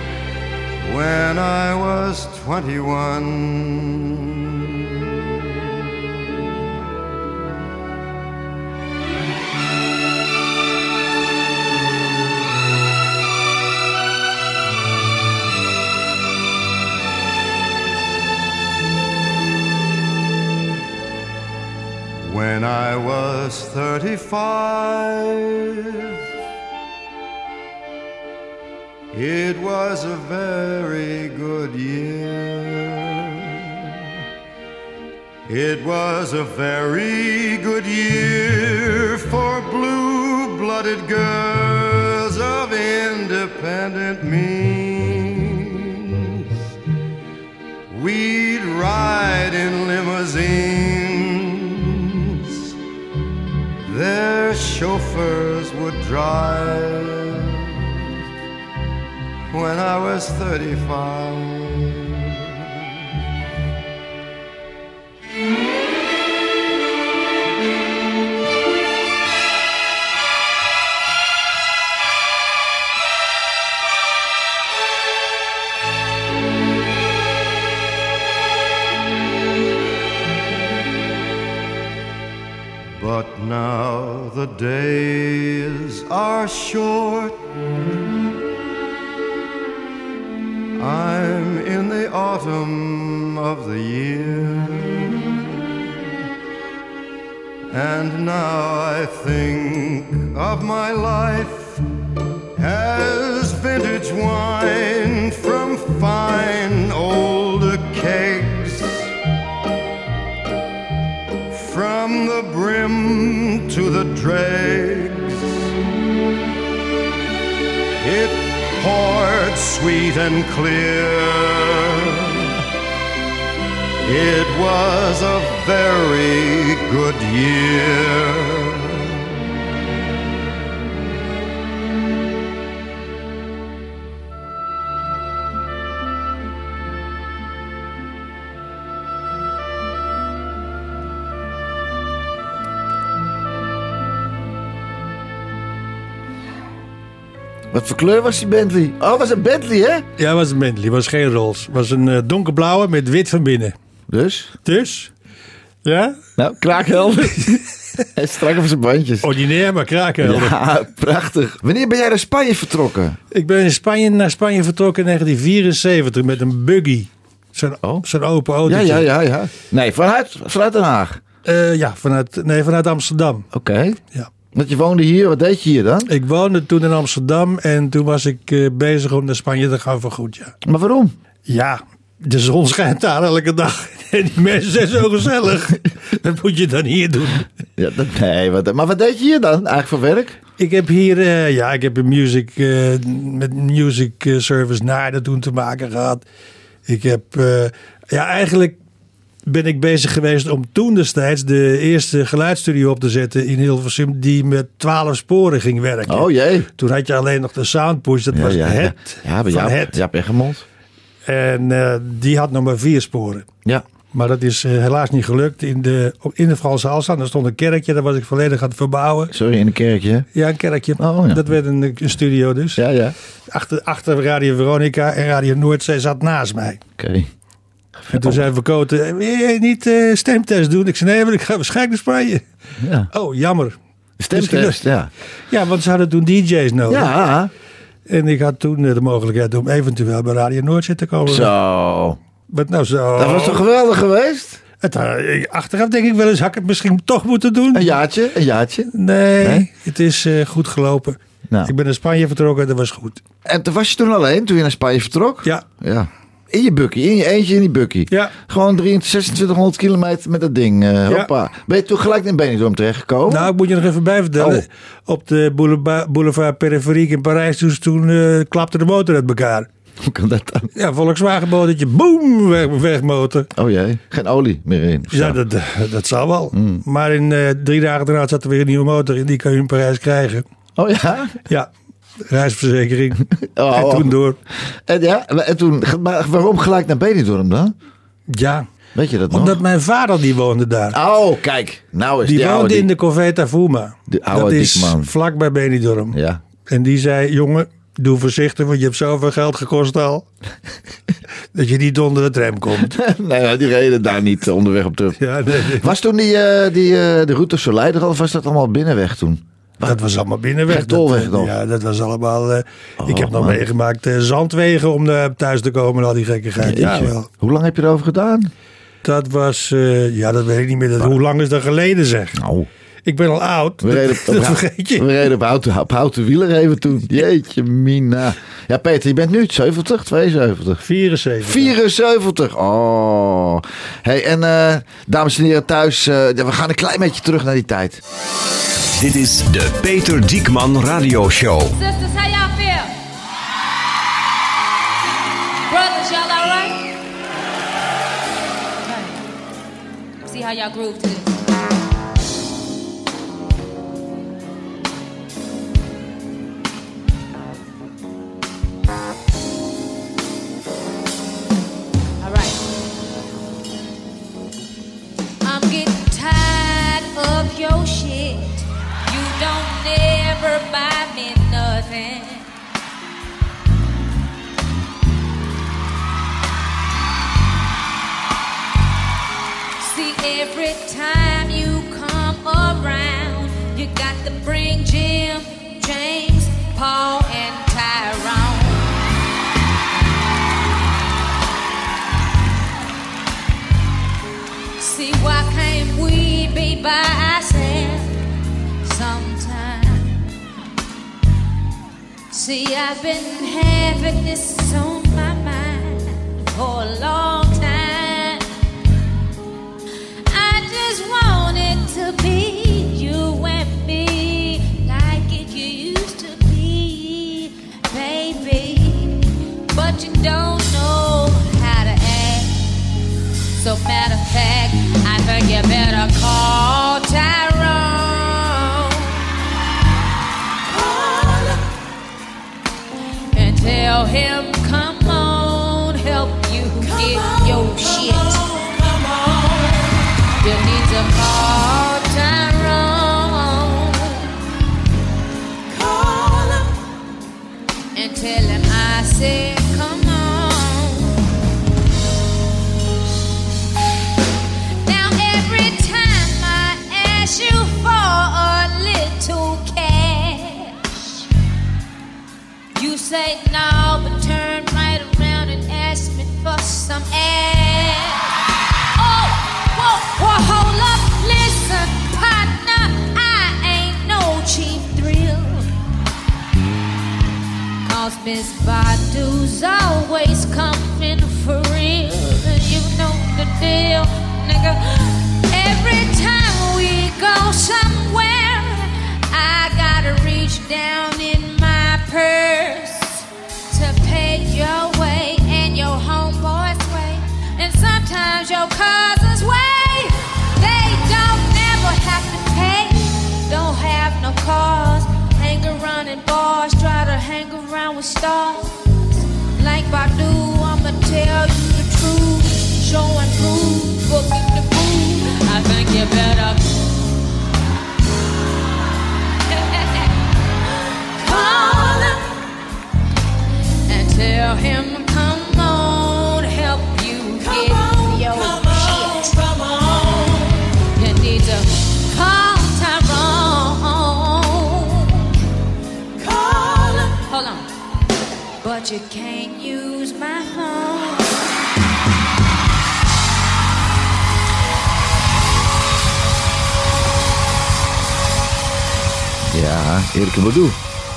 when I was 21. When I was 35, it was a very good year. It was a very good year for blue blooded girls of independent means. We'd ride in limousines. Their chauffeurs would drive when I was 35. But now the days are short. I'm in the autumn of the year. And now I think of my life as vintage wine from fine older kegs from the brim to the dregs. It poured sweet and clear. It was a very good year. Wat voor kleur was die Bentley? Oh, was een Bentley, hè? Ja, het was een Bentley, was geen Rolls. was een eh, donkerblauwe met wit van binnen. Dus? Dus, ja, Nou, kraakhelder. en strak op zijn bandjes. ordinair maar kraken. Ja, prachtig. Wanneer ben jij naar Spanje vertrokken? Ik ben in Spanje, naar Spanje vertrokken in 1974 met een buggy. Zo'n Oh. zo'n open auto. Ja, ja, ja, ja. Nee, vanuit, vanuit Den Haag. Eh, ja vanuit, nee, vanuit Amsterdam. Oké. Ja. Want je woonde hier, wat deed je hier dan? Ik woonde toen in Amsterdam en toen was ik eh, bezig om naar Spanje te gaan voor goed. Ja. Maar waarom? ja, de zon schijnt daar elke dag. En die mensen zijn zo gezellig. Dat moet je dan hier doen. Ja, dat, nee, wat, maar wat deed je hier dan eigenlijk voor werk? Ik heb hier, eh, ja, ik heb een music, eh, met music eh, service naar dat toen te maken gehad. Ik heb, eh, ja, eigenlijk ben ik bezig geweest om toen destijds de eerste geluidsstudio op te zetten in Hilversum die met twaalf sporen ging werken. Oh jee. Toen had je alleen nog de soundpush, dat Ja, was ja, ja. het Ja, bij van Jaap, het. Jaap Eggermond. En eh, die had nog maar vier sporen. Ja. Maar dat is eh, helaas niet gelukt. In de, op- in de Franse Alstaan, daar stond een kerkje, daar was ik volledig aan het verbouwen. Sorry, in een kerkje. hè? Ja, een kerkje. Oh, ja. Dat werd een, een studio dus. Ja, ja. Achter, achter Radio Veronica en Radio Noordzee zat naast mij. Oké. En toen zei Verkoten, eh, wil jij niet eh, stemtest doen? Ik zei, nee, maar ik ga waarschijnlijk naar Spanje. Ja. Oh, jammer. Dus- Stemtest, ja. Ja, want ze hadden toen DJ's nodig. Ja. En ik had toen eh, de mogelijkheid om eventueel bij Radio Noordzee te komen. Zo. Maar nou zo. Dat was toch geweldig geweest? Het, eh, achteraf denk ik wel eens, had ik het misschien toch moeten doen? Een jaartje, een jaartje. Nee, Nee? het is eh, goed gelopen. Nou. Ik ben naar Spanje vertrokken, dat was goed. En toen was je toen alleen, toen je naar Spanje vertrok? Ja, Ja. In je bukkie, in je eentje in die bukkie. Ja. Gewoon 2600 kilometer met dat ding. eh, Ja. Hoppa. Ben je toen gelijk in Benidorm terechtgekomen? nou, ik moet je nog even bij vertellen. Oh. Op de bouleva- boulevard Periferiek in Parijs, dus toen eh, klapte de motor uit elkaar. Hoe kan dat dan? Ja, Volkswagen motortje, boem, weg, wegmotor. Oh jee, geen olie meer in. of Ja, zo. Hmm. dat, eh, dat zal wel. Maar in eh, drie dagen daarna zat er weer een nieuwe motor in. Die kan je in Parijs krijgen. Oh ja? Ja, reisverzekering. Oh, en toen oh. door. En, ja, en toen, maar waarom gelijk naar Benidorm dan? Ja, Weet je dat nog? omdat mijn vader die woonde daar. Oh, kijk. Nou is Die, oude woonde dik- in de Corvette Fuma. Die oude Dat is dikman. vlak bij Benidorm. Ja. En die zei, jongen, doe voorzichtig, want je hebt zoveel geld gekost al. dat je niet onder de tram komt. nou ja, die reden daar niet onderweg op terug. Ja, nee, nee. Was toen die, eh, die, eh, de route Soleil er al of was dat allemaal binnenweg toen? Dat was allemaal binnenweg. Echt tolweg Dat, eh, nog? Oh, Ja, dat was allemaal... eh, ik heb nog man. meegemaakt eh, zandwegen om naar thuis te komen en al die gekkigheid. Ja, Jeetje. wel. Hoe lang heb je erover gedaan? Dat was... eh, ja, dat weet ik niet meer. Dat- hoe lang is dat geleden zeg? Nou, Ik ben al oud. we Dat, reden op, dat vergeet je. We reden op houten, op houten wieler even toen. Jeetje, Mina. Ja, Peter, je bent nu 70, 72. 74. 74. Oh. Hey, en eh, dames en heren thuis, eh, we gaan een klein beetje terug naar die tijd. Dit is de Peter Diekman Radio Show. Sisters, how y'all feel? Brothers, y'all all right? Alright. See how y'all groove to this. All right. I'm getting tired of your shit. You don't never buy me nothing. See, every time you come around, you got to bring Jim, James, Paul, and Tyrone. See, why can't we be by ourselves sometime? See, I've been having this on my mind for a long time. I just want it to be you and me, like it used to be, baby. But you don't know how to act. So matter of fact, I think you better call Tyrone. Call him and tell him, come on, help you get your shit. You need to call Tyrone. Call him and tell him I said, come on. Now every time I ask you for a little cash, you say no, but turn right around and ask me for some ass. Oh, whoa, whoa, hold up, listen, partner, I ain't no cheap thrill. 'Cause Miss Badu's always coming for real. And you know the deal, nigga. Every time we go somewhere, I gotta reach down in my purse to pay your way and your homeboy's way. And sometimes your cousin's with stars. Like Badu, I'ma tell you the truth. Show and prove, booking the food. I think you better call him and tell him, come on, help you get your shit. You need to call Tyrone. Hold on. But you can't use my phone. Ja, Erika Badu.